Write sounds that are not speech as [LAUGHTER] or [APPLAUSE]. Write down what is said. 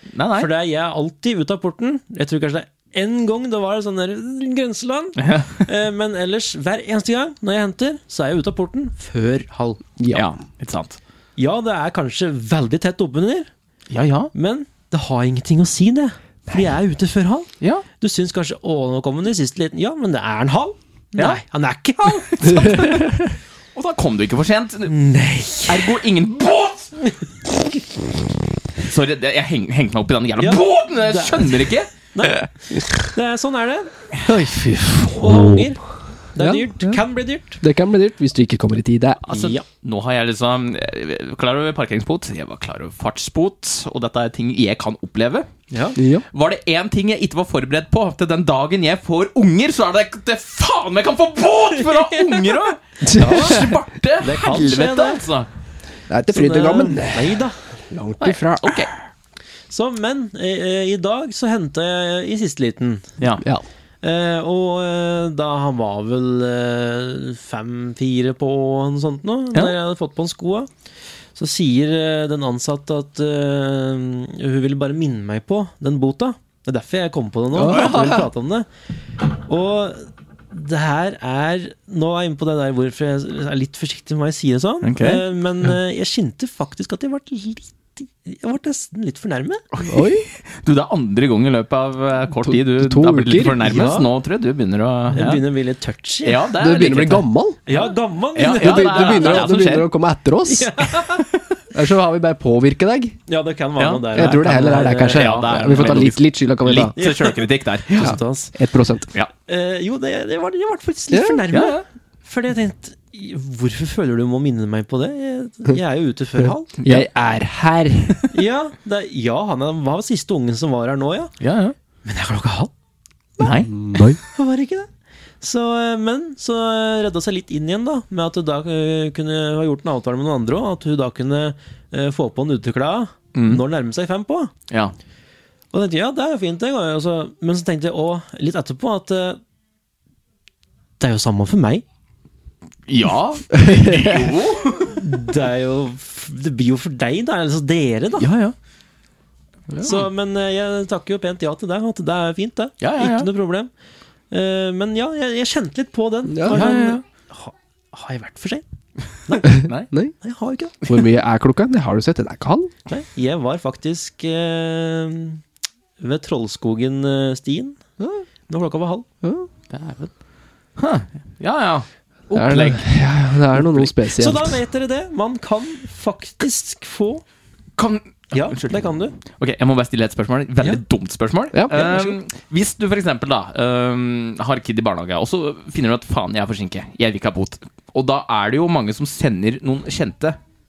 Nei, nei. [LAUGHS] for det er jeg alltid ute av porten. Jeg tror kanskje det er én gang det var sånn der grenseland, [LAUGHS] Eh, men ellers hver eneste gang når jeg henter, så er jeg ute av porten før halv. Ja. Ja, ikke sant. Ja, det er kanskje veldig tett oppunder, Ja, ja. men det har ingenting å si, det. For jeg er ute før halv. Ja, Du syns kanskje 'Å, nå kom hun i siste liten'. Ja, men det er en halv. Ja. Nei, han er ikke halv. Og da kom du ikke for sent. Nei. Ergo ingen båt! Sorry, det- jeg heng, hengte meg opp i den jævla Ja. båten! Jeg skjønner ikke! Det er, sånn er det. Oi, fy faen. Å ha unger. Det er Ja, dyrt. ja. Kan bli dyrt. Det kan bli dyrt hvis du ikke kommer i tide. Altså, Ja. Nå har jeg liksom jeg var Klar over parkeringsbot, jeg var klar over fartsbot, og dette er ting jeg kan oppleve. Ja. Ja. Var det én ting jeg ikke var forberedt på til den dagen jeg får unger, så er det ikke det faen meg kan få båt for å ha [LAUGHS] unger òg! Svarte Det kan skje, helvete, det. altså! Det er ikke fryd og gammen. Nei da. Langt ifra. Ok. Så, men eh, eh, i dag så henta jeg i siste liten. Ja. Ja. Eh, og eh, da han var vel eh, fem-fire på og noe sånt nå, Ja. når jeg hadde fått på han skoa, så sier eh, den ansatte at eh, hun ville bare minne meg på den bota. Det er derfor jeg kom på det nå. Ja. for jeg vil prate om det. Og det her er Nå er jeg inne på det der hvorfor jeg er litt forsiktig med hva jeg sier sånn, Ok. eh, men eh, jeg kjente faktisk at jeg ble litt jeg ble nesten litt fornærmet. Oi. Du, det er andre gang i løpet av eh, kort To- tid du to har blitt litt uker? fornærmet. Ja. så Nå tror jeg du begynner å Jeg ja. begynner å bli litt touchy. Ja, det Du er begynner å bli like- gammel. Ja, gammel! Ja, Du, be- det er- du det er begynner, det du som begynner skjer. å komme etter oss. [LAUGHS] Ellers så har vi bare påvirket deg. Ja, det kan være Ja, noe der. Jeg tror det kan heller er det, være- kanskje. Ja, det er- vi får ta litt, litt skyld. da Kan vi ta. Litt sjølkritikk der. Ja. Tusen takk. 1 Eh, jo, det, det, var, det var faktisk litt Ja, fornærmet. ja, ja. Fordi jeg tenkte Hvorfor føler du du må minne meg på det? Jeg, jeg er jo ute [LAUGHS] før halv. Jeg er her. Ja, det, er- ja han er, var siste ungen som var her nå, ja. Ja, ja. Men det er klokka halv. [LAUGHS] Nei. Nei. Det var ikke det. Så, eh, men så eh, redda seg litt inn igjen, da. Med at hun da eh, kunne ha gjort en avtale med noen andre òg. At hun da kunne eh, få på en uteklær. Mm. når det nærmer seg fem på. Ja. Og jeg tenkte, ja, det er jo fint det går jo, altså. Men så tenkte jeg også litt etterpå at eh, Det er jo samme for meg ja. Jo. Det er jo Det blir jo for deg da, altså dere da Ja, ja. så, Men eh, jeg takker jo pent ja til deg At det er fint det, Ja, ja, ja. ikke noe problem Eh, Men ja, jeg, jeg kjente litt på den Ja, Det var ja, ja, sånn, Ha, Har jeg vært for sent? Nei. Nei. Nei, jeg har jo ikke det Hvor mye er klokka? Det har du sett, den er ikke halv. Nei, jeg var faktisk eh, Ved Trollskogen-stien Ja. Når klokka var halv Ja. Dæven. Huh. Ja, ja. Det er, Opplegg. ja, det er noe, noe Så da spesielt. vet dere det. Man kan faktisk få Kan Ja, Unnskyld. det kan du. Ok, Jeg må bare stille et spørsmål. Veldig dumt spørsmål. Ja, ja, vær så um, hvis du f.eks. da um, har kid i barnehage, og så finner du at faen, jeg er forsinket, jeg vil ikke ha bot. Og da er det jo mange som sender noen kjente.